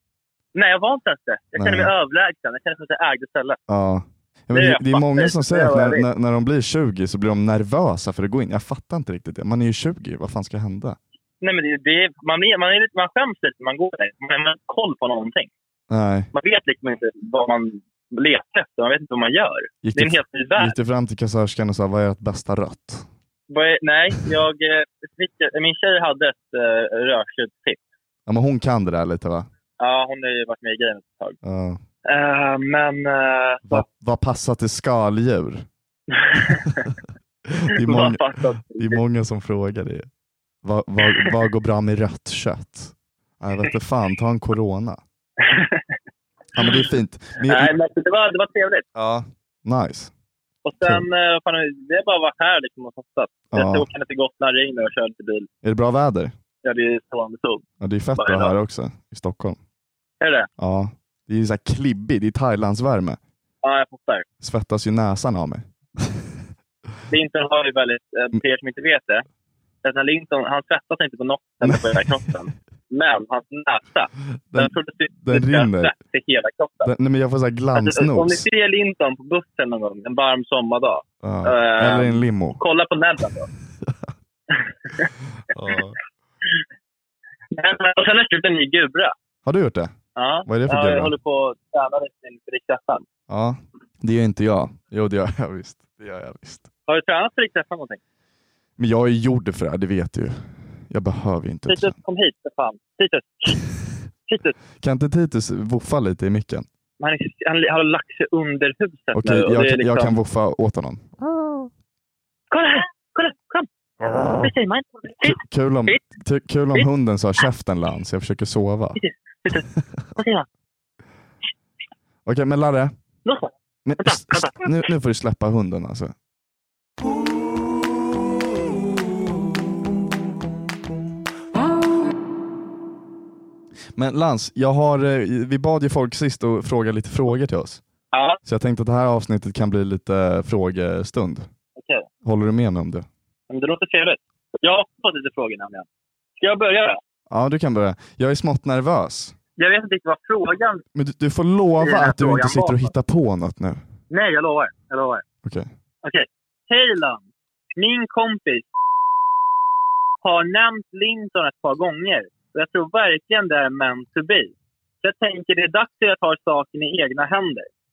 Nej, jag var inte ens det. Jag kände Nej. mig överlägsen. Jag kände mig som att jag ägde stället. Ja. Ja, men Det är det, jag det är många fattar. som säger att Det är när, vad jag när, när de blir 20 så blir de nervösa för att gå in. Jag fattar inte riktigt det. Man är ju 20, vad fan ska hända? Nej, men det, det, är- man, är, man, är, lite- man skäms lite när man går där. Man man har inte koll på någonting. Nej. Man vet liksom inte vad man letar efter. Man vet inte vad man gör. Gick Det är du, en helt ny värld. gick du fram till kassörskan och sa vad är ert bästa rött? Vad är- Nej, jag, eh, fick- min tjej hade ett uh, rödtjutstips. Ja, men hon kan det där lite va? Ja, hon har ju varit med i grejen ett tag. Ja. Eh, men... eh, Vad, vad passar till skaldjur? det, är många, vad fattar- det är många som frågar det. Vad, vad, vad går bra med rött kött? Ja, Jag vet inte fan, ta en corona. Ja men det är fint. Men, Nej, men det var, det var trevligt. ja, nice. Och sen, eh, fan, det har bara varit här liksom och festat. Jag Ja. åkte ner till Gotland, regn och körde till bil. Är det bra väder? Ja, det är strålande sol. Ja, det är fett Varje bra dag. här också, i Stockholm. Är det det? Ja, det är ju så här klibbig, det är Thailandsvärme. Ja, jag fattar. Svettas ju näsan av mig. Linton har ju väldigt, Mm. eh, för er som inte vet det, att när Linton, han svettas inte på något ställe på hela kroppen. Men hans näsa, den, Den, den rinner. svett i hela kroppen. den, nej, men jag får så här Alltså, om ni glansnos. ser Linton på bussen någon gång, en varm sommardag, Ja. eh, Eller i en limo. kolla på näbben då. Ja. Men- men- Och sen har jag köpt en ny gura. Har du gjort det? Ja. Vad är det för ja, gura? jag håller på att träna lite inför riksträffen. Ja, det gör inte jag. Jo, det gör jag visst. Det gör jag visst. Har du tränat för riksträffen någonting? Men jag är gjord för det här, det vet du ju. Jag behöver ju inte Titus, träna. Typ kom hit för fan. Typ Titus! Titus! Kan inte Titus woofa lite i micken? Han, är, han har lagt sig under huset Okej, nu. och jag, det är kan- jag liksom- kan woofa åt honom. Kolla här! Kolla! Kom! Det säger man inte. Titt, Ku- Kul om, ty- kul om hunden sa käften Lans, jag försöker sova. Okej, Vad säger man? men Larre. Nå så. Men, Vänta, s- s- nu, nu får du släppa hunden alltså. Men Lans, jag har, eh, vi bad ju folk sist att fråga lite frågor till oss. Ja, Så jag tänkte att det här avsnittet kan bli lite eh, frågestund. okej. Håller du med mig om det? Men Det låter trevligt. Jag har fått lite frågor nämligen. Ska jag börja då? Ja, du kan börja. Jag är smått nervös. Jag vet inte riktigt vad frågan... Men du, du får Det är den lova här att du frågan inte sitter och bakåt. hittar på något nu. Nej, jag lovar. Jag lovar. Okej. Okej. Hej Lans! Min kompis har nämnt Linton ett par gånger. Och jag tror verkligen det är meant to be. Så jag tänker det är dags att jag tar saken i egna händer.